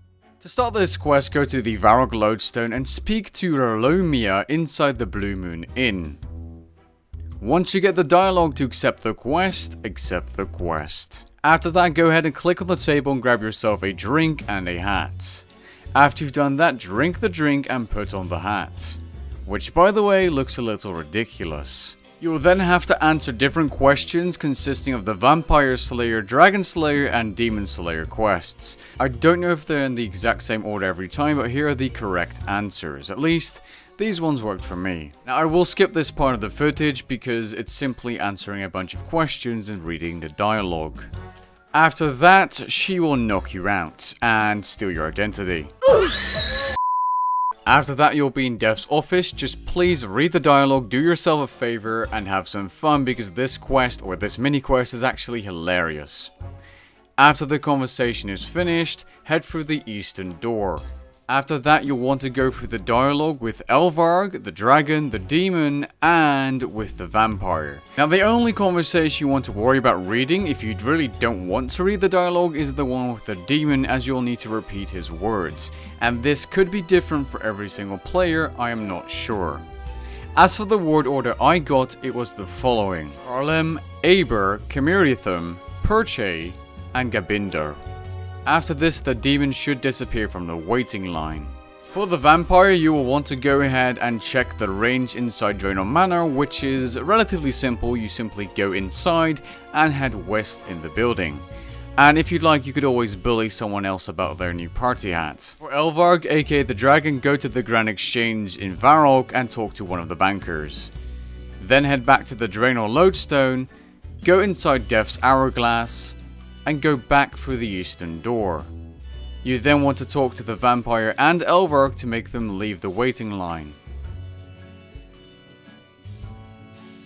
To start this quest, go to the Varrock Lodestone and speak to Ralomia inside the Blue Moon Inn. Once you get the dialogue to accept the quest, accept the quest. After that, go ahead and click on the table and grab yourself a drink and a hat. After you've done that, drink the drink and put on the hat which by the way looks a little ridiculous. You will then have to answer different questions consisting of the Vampire Slayer, Dragon Slayer, and Demon Slayer quests. I don't know if they're in the exact same order every time, but here are the correct answers. At least, these ones worked for me. Now I will skip this part of the footage because it's simply answering a bunch of questions and reading the dialogue. After that, she will knock you out and steal your identity. After that you'll be in Death's office, just please read the dialogue, do yourself a favor and have some fun because this quest or this mini quest is actually hilarious. After the conversation is finished, head through the eastern door. After that, you'll want to go through the dialogue with Elvarg, the dragon, the demon, and with the vampire. Now, the only conversation you want to worry about reading if you really don't want to read the dialogue is the one with the demon as you'll need to repeat his words. And this could be different for every single player, I am not sure. As for the word order I got, it was the following. Arlem, Aber, Camerinthum, Perche, and Gabinder. After this, the demon should disappear from the waiting line. For the vampire, you will want to go ahead and check the range inside Draynor Manor, which is relatively simple. You simply go inside and head west in the building. And if you'd like, you could always bully someone else about their new party hat. For Elvarg, aka the Dragon, go to the Grand Exchange in Varrock and talk to one of the bankers. Then head back to the Draynor Lodestone, go inside Death's Hourglass, and go back through the eastern door. You then want to talk to the vampire and Elvarg to make them leave the waiting line.